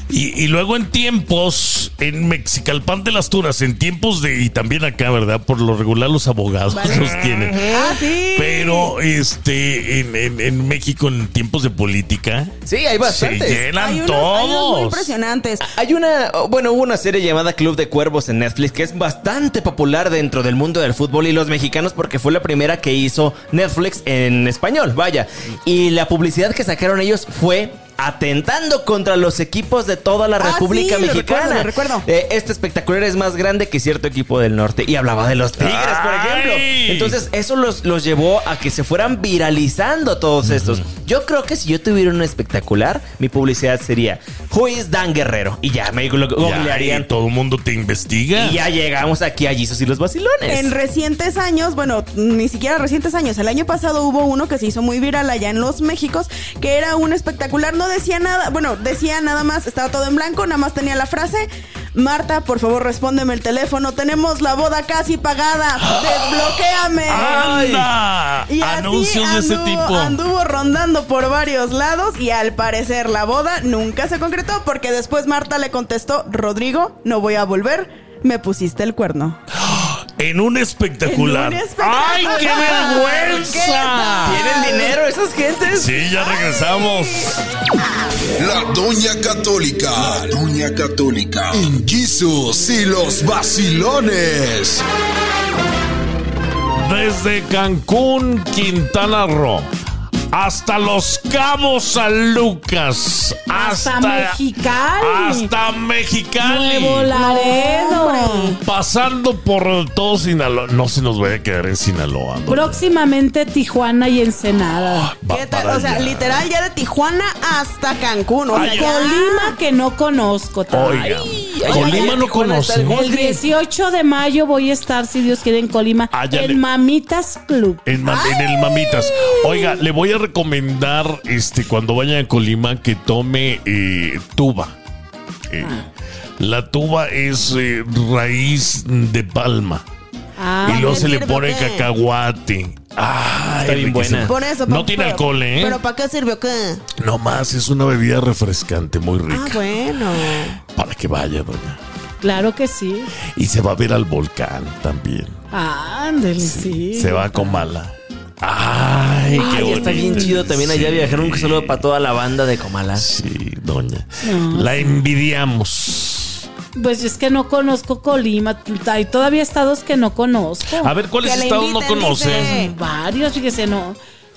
Y, y luego en tiempos, en Mexicalpan de las Tunas, en tiempos de, y también acá, ¿verdad? Por lo regular los abogados los tienen. Ah, sí. Pero este en, en- en México, en tiempos de política, Sí, hay bastantes. se llenan hay unos, hay unos muy todos. impresionantes. Hay una, oh, bueno, hubo una serie llamada Club de Cuervos en Netflix que es bastante popular dentro del mundo del fútbol y los mexicanos porque fue la primera que hizo Netflix en español, vaya. Y la publicidad que sacaron ellos fue atentando contra los equipos de toda la Ah, República sí, lo Mexicana. recuerdo, lo recuerdo. Eh, este espectacular es más grande que cierto equipo del norte. Y hablaba de los Tigres, por ejemplo. ¡Ay! Entonces, eso los, los llevó a que se fueran viralizando todos estos. Yo creo que si yo tuviera un espectacular, mi publicidad sería Who is Dan Guerrero? Y ya me lo Ya, y googlearían. todo el mundo te investiga. Y ya llegamos aquí a Jesus y los Pues. vacilones. En recientes años, bueno, ni siquiera recientes años, el año pasado hubo uno que se hizo muy viral allá en Los Méxicos, que era un espectacular, no decía nada, bueno, decía nada más, estaba todo en blanco, nada más tenía la frase, Marta, por favor, respóndeme el teléfono, tenemos la boda casi pagada, desbloquéame. ¡Anda! Y así Anuncios Ah, de ese anduvo- tipo. Anduvo rondando por varios lados y al parecer la boda nunca se concretó porque después Marta le contestó, Rodrigo, no voy a volver. Me pusiste el cuerno. En un espectacular. En un espectacular. ¡Ay, qué ¿Qué vergüenza! tal? ¿Tienen dinero esas gentes? Sí, ya regresamos. La Doña Católica. La Doña Católica. En Jesus y los vacilones. Desde Cancún, Quintana Roo. Hasta los Cabos San Lucas. Hasta, Hasta Mexicali. Hasta Mexicali. Nuevo Laredo. hombre. Pasando por todo Sinaloa. No se nos vaya a quedar en Sinaloa. ¿no? Ah, Próximamente Tijuana y Ensenada. Va ¿Qué tal? para O sea, allá. Ah, literal ya de Tijuana hasta Cancún. O sea, Ay, ya- Colima que no conozco. también. Oiga, ay, Colima ay, no Tijuana está conoce. el El 18 de mayo voy a estar, si Dios quiere, en Colima, Ah, ya en le- Mamitas Club. En, ma- en el Mamitas. Oiga, le voy a recomendar este cuando vaya a Colima que tome eh, tuba. Eh, Ah. La tuba es eh, raíz de palma. Ah, y luego me se le sirve, pone ¿qué? cacahuate. Ah, Está bien buena. Por eso, No pa- tiene pero- alcohol, ¿eh? Pero ¿para qué sirvió qué? Nomás es una bebida refrescante, muy rica. Ah, bueno. Para que vaya, doña. claro que sí. Y se va a ver al volcán también. Ándale, sí. Se va a Comala. Ay, qué Ay, bonito. está bien chido también allá Sí. viajar. Un saludo para toda la banda de Comala. Sí, doña. No, la envidiamos. Pues es que no conozco Colima. Hay todavía estados que no conozco. Pues, A ver, Eh. ¿cuáles Que la estados no inviten, conoces? dice. Varios, fíjese, no.